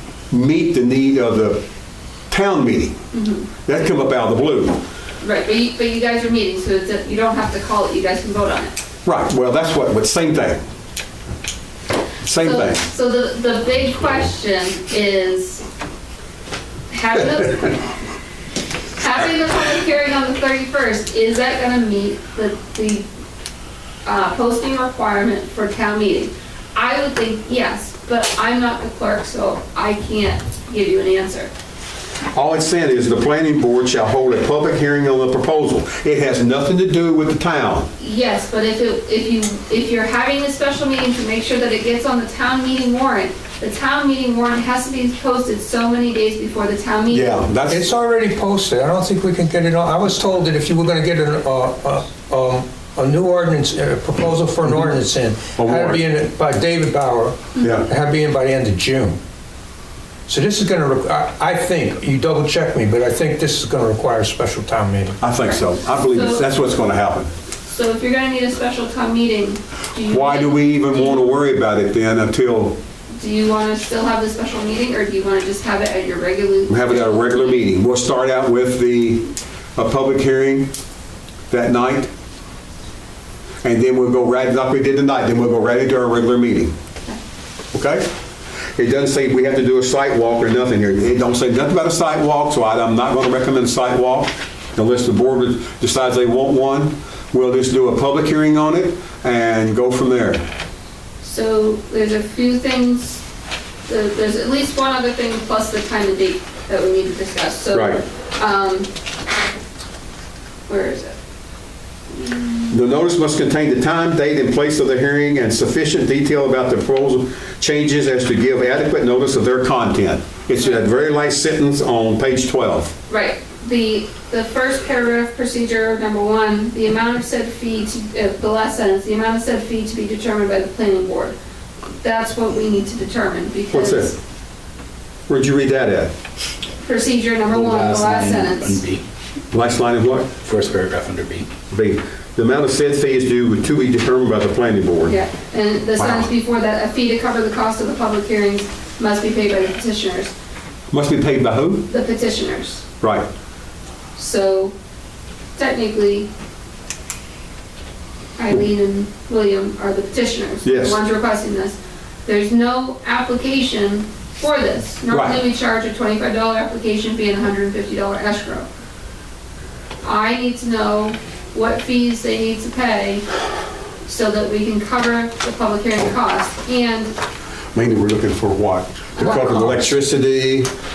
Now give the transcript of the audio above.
meet the need of the town meeting. Mm-hmm. That come up out of the blue. Right, but you, but you guys are meeting, so it's, you don't have to call it, you guys can vote on it. Right, well, that's what, but same thing. Same So- thing. So the, the big question is, having the, having the public hearing on the 31st, is that gonna meet the, the uh, posting requirement for town meeting? I would think yes, but I'm not the clerk, so I can't give you an answer. All it's saying is the planning board shall hold a public hearing on the proposal. It has nothing to do with the town. Yes, but if it, if you, if you're having a special meeting to make sure that it gets on the town meeting warrant, the town meeting warrant has to be posted so many days before the town meeting. Yeah, that's, It's already posted, I don't think we can get it on, I was told that if you were gonna get an, uh, uh, um, a new ordinance, a proposal for an ordinance in, Mm-hmm. A had to be in, by David Bauer, Yeah. had to be in by the end of June. So this is gonna, requ- I, I think, you double check me, but I think this is gonna require a special town meeting. I think so. I believe it's- that's what's going to happen. So if you're gonna need a special town meeting, do you? Why do we even want to worry about it then until Do you wanna still have the special meeting, or do you wanna just have it at your regular? we have it at a regular meeting? We'll start out with the, a public hearing that night. And then we'll go right, like we did tonight, then we'll go right into our regular meeting. Okay? It doesn't say we have to do a site walk or nothing here. It don't say nothing about a site walk, so I- I'm not going to recommend a site walk unless the board decides they want one. We'll just do a public hearing on it and go from there. So there's a few things, there- there's at least one other thing plus the time and date that we need to discuss, so. Right. Um, where is it? The notice must contain the time, date, and place of the hearing and sufficient detail about the proposal changes as to give adequate notice of their content. It's that very last sentence on page 12. Right, the, the first paragraph, procedure number one, the amount of said fee, to- uh, the last sentence, the amount of said fee to be determined by the planning board. That's what we need to determine, because. What's that? Where'd you read that at? Procedure number one, the last line on sentence. B, Last line of what? first paragraph under B. B. The amount of said fee is due to be determined by the planning board. Yeah, and the Wow. sentence before that, a fee to cover the cost of the public hearings must be paid by the petitioners, Must be paid by who? the petitioners. Right. So technically, Eileen and William are the petitioners. Yes. The ones requesting this. There's no application for this. Right. Normally, we charge a twenty-five dollar application fee and a hundred and fifty dollar escrow. I need to know what fees they need to pay so that we can cover the public hearing cost. And Mainly, we're looking for what? To cover the electricity,